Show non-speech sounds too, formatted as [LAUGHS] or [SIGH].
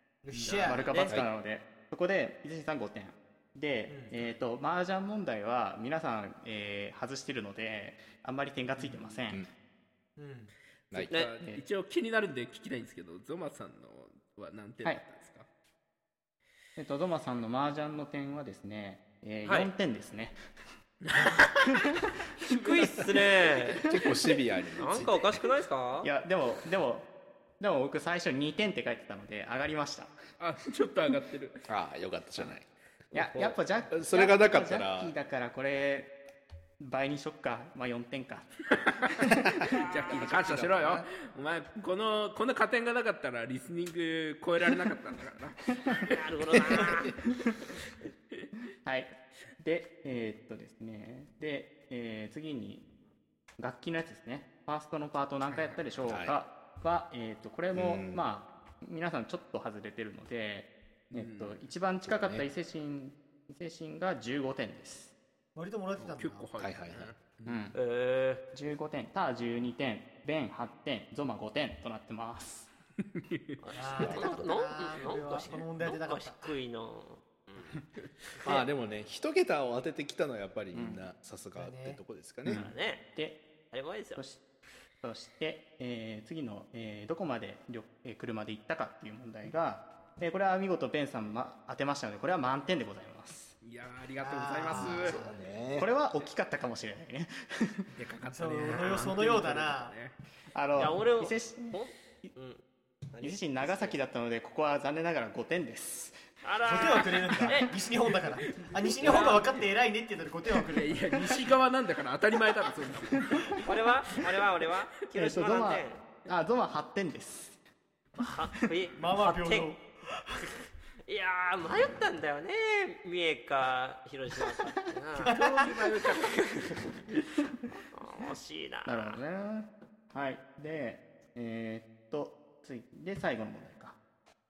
っしゃ丸か×かなので、そこで伊勢神さん5点で、えっと麻雀問題は皆さん、えー外してるのであんまり点がついてません、うんうんはいねまあ一応気になるんで聞きたいんですけどゾマさんのは何点だったんですか、えっとゾマさんの麻雀の点はですね、えーはい4点ですね、低いっすね結構シビアに。なんかおかしくないですかい、やでもでもでも僕最初2点って書いてたので上がりましたあちょっと上がってるああ、よかったじゃない。いや、やっぱジャッキー。それがなかったらジャッキーだから、これ。倍にしよっか、まあ、4点 [LAUGHS] か。ジャッキーに感謝しろよお前このこの加点がなかったらリスニング超えられなかったんだからななるほどなはい。で、えーっとですね。で、えー次に。楽器のやつですね。ファーストのパート何回やったでしょうか。はえーっと、これも、うんまあ、皆さんちょっと外れてるので。えっと、一番近かった伊勢神。伊勢神が15点です。割ともらってたんだ結構入ったねはいはいはいうん。え15点、ター12点、ベン8点、ゾマ5点となってます。あー出なかったなななん俺かはしこの問題は出ななんかかった低いなまあでもね、一桁を当ててきたのはやっぱりみんなさすがってとこですかね。ねで、当たり前ですよそしそして、えー次の、えーどこまで旅、えー車で行ったかっていう問題が、えーこれは見事ベンさん、ま、当てましたのでこれは満点でございますいやーありがとうございますそうだねこれは大きかったかもしれないね [LAUGHS] でかかったそねうそのよそのようだなあいや俺のを伊勢市ほんうん伊勢市長崎だったのでここは残念ながら5点ですあら5点はくれるんだえ西日本だからあ西日本が分かって偉いねって言ったら5点は [LAUGHS] くれるいやいや西側なんだから当たり前だろそんなもん俺は俺は俺は広島なんえーてとゾマあゾマ8点ですかっこいいまあまあ平等勝手いやー迷ったんだよね三重か広島かって [LAUGHS] なあー惜しいななるほどねはいでえーっとついで最後の問題か